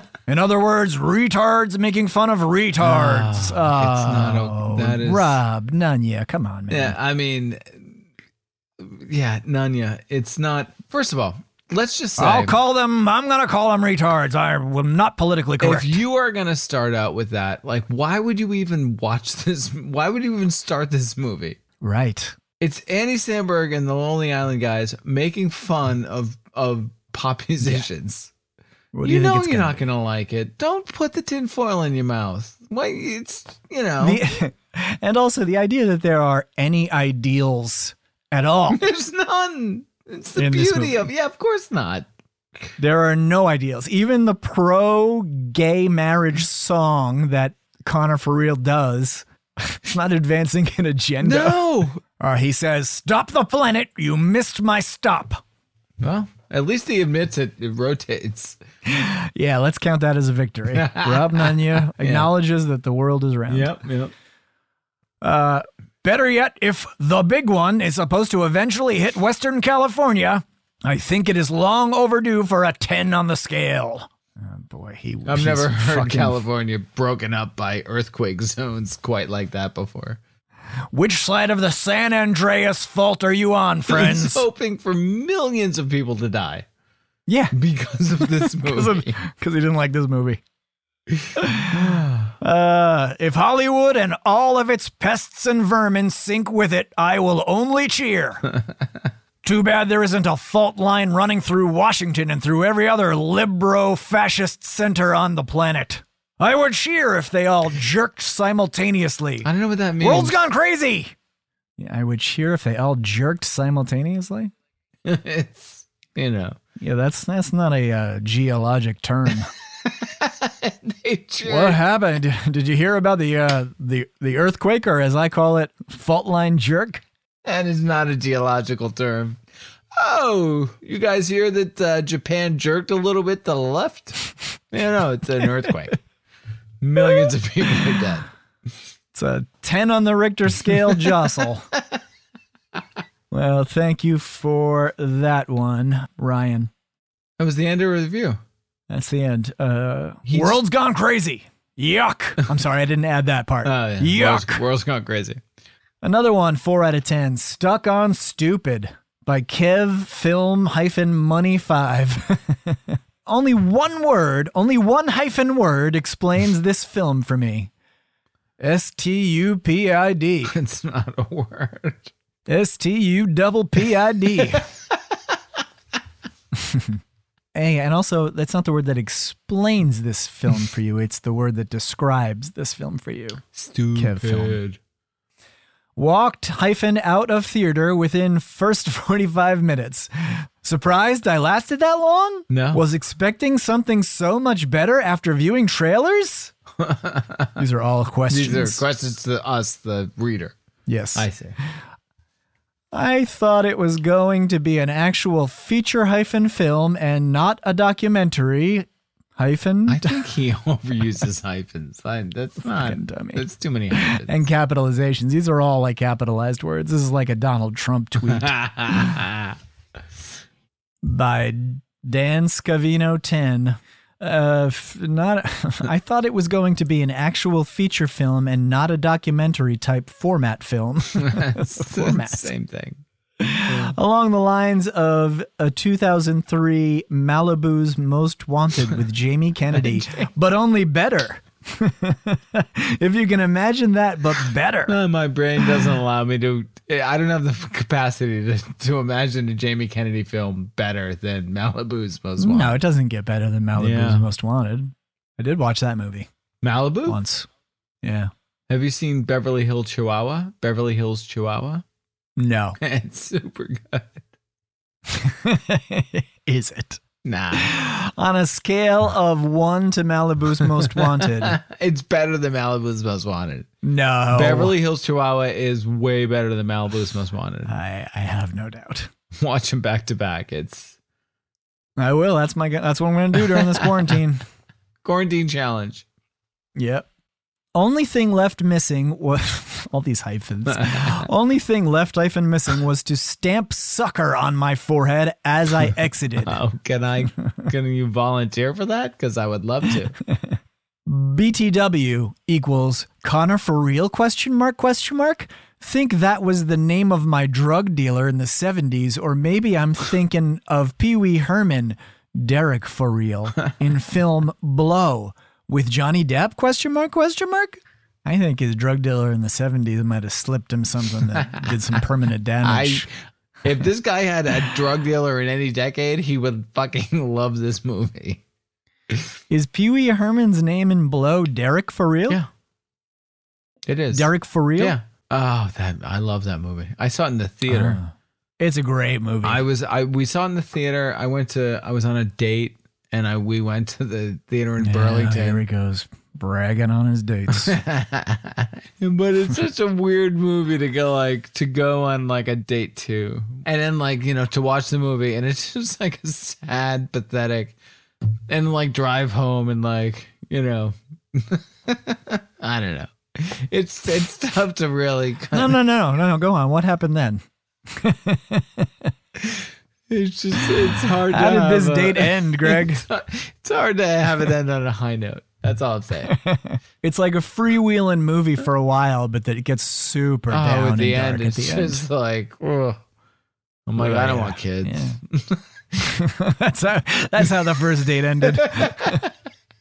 In other words, retards making fun of retards. Ah, it's not Oh, o- that is- Rob Nunya. Come on, man. yeah, I mean, yeah, Nanya. It's not. First of all, let's just say I'll call them. I'm gonna call them retards. I am not politically correct. if you are gonna start out with that, like, why would you even watch this? Why would you even start this movie? right. It's Andy Sandberg and the Lonely Island guys making fun of of pop musicians. What you, know it's you're gonna not gonna like it. Don't put the tin foil in your mouth. Why? It's you know. be? The- and also the idea that there are any ideals at all. there's none. It's the In this beauty of yeah. Of course not. There are no ideals. Even the pro gay marriage song that Connor for real does, it's not advancing an agenda. No. Or he says, Stop the planet, you missed my stop. well, at least he admits it. It rotates. Yeah, let's count that as a victory. Rob Nunya acknowledges that the world is round. Yep. Uh, better yet, if the big one is supposed to eventually hit Western California, I think it is long overdue for a 10 on the scale. Oh boy, he I've he's never heard fucking California broken up by earthquake zones quite like that before. Which side of the San Andreas fault are you on, He's friends? hoping for millions of people to die yeah, because of this movie. because he didn't like this movie. uh, if Hollywood and all of its pests and vermin sink with it, I will only cheer. Too bad there isn't a fault line running through Washington and through every other libro fascist center on the planet. I would cheer if they all jerked simultaneously. I don't know what that means. World's gone crazy! Yeah, I would cheer if they all jerked simultaneously. it's you know. Yeah, that's that's not a uh, geologic term. They cheer what happened? Did you hear about the uh, the the earthquake, or as I call it, fault line jerk? That is not a geological term. Oh, you guys hear that uh, Japan jerked a little bit to the left? You know, it's an earthquake. Millions of people are dead. It's a ten on the Richter scale jostle. well, thank you for that one, Ryan. That was the end of the review. That's the end. Uh, He's- world's gone crazy. Yuck! I'm sorry, I didn't add that part. Oh, yeah. Yuck! World's, world's gone crazy. Another one, four out of ten. Stuck on Stupid by Kev Film hyphen Money Five. only one word, only one hyphen word explains this film for me. S T U P I D. It's not a word. S T U double P I D. Hey, and also that's not the word that explains this film for you. It's the word that describes this film for you. Stupid. Walked hyphen out of theater within first 45 minutes. Surprised I lasted that long? No. Was expecting something so much better after viewing trailers? These are all questions. These are questions to us, the reader. yes. I see. I thought it was going to be an actual feature hyphen film and not a documentary hyphen I think he overuses hyphens. I, that's Fucking not. dummy. That's too many hyphens. and capitalizations. These are all like capitalized words. This is like a Donald Trump tweet by Dan Scavino 10. Uh, f- not. I thought it was going to be an actual feature film and not a documentary type format film. Hmm. It's the Format. Same thing. along the lines of a 2003 Malibu's Most Wanted with Jamie Kennedy, but only better. if you can imagine that, but better. Uh, my brain doesn't allow me to. I don't have the capacity to, to imagine a Jamie Kennedy film better than Malibu's Most Wanted. No, it doesn't get better than Malibu's Yeah. Most Wanted. I did watch that movie. Malibu? once. Yeah. Have you seen Beverly Hill Chihuahua? Beverly Hills Chihuahua? No. It's super good. Is it? Nah. On a scale of one to Malibu's Most Wanted. Oh, it's better than Malibu's Most Wanted. No. Beverly Hills Chihuahua is way better than Malibu's Most Wanted. I, I have no doubt. Watch them back to back. It's I will. That's my. That's what I'm going to do during this quarantine. quarantine challenge. Yep. Only thing left missing was all these hyphens. Only thing left hyphen missing was to stamp sucker on my forehead as I exited. Oh, can I? Can you volunteer for that? Because I would love to. BTW equals Connor for real question mark question mark. Think that was the name of my drug dealer in the 70s, or maybe I'm thinking of Pee Wee Herman, Derek for real, in film Blow with Johnny Depp question mark question mark. I think his drug dealer in the 70s might have slipped him something that did some permanent I. damage. If this guy had a drug dealer in any decade, he would fucking love this movie. Is Pee Wee Herman's name in Blow Derek for real? Yeah. It is. Derek for real? Yeah. Oh, that I love that movie. I saw it in the theater. Uh, it's a great movie. I was I we saw it in the theater. I went to I was on a date and I we went to the theater in Yeah, Here Burlington. he goes, bragging on his dates. but it's such a weird movie to go like to go on like a date to. And then like, you know, to watch the movie and it's just like a sad, pathetic and like drive home and like, you know, I don't know. It's it's tough to really no, no, no, no, no. Go on. What happened then? It's just it's hard. How to did this have a- date end, Greg? It's, it's hard to have it end on a high note. That's all I'm saying. It's like a freewheeling movie for a while, but that it gets super oh, down at the and dark end, it's at the just like, oh, I'm like, I don't Yeah, want kids. end. that's how that's how the first date ended.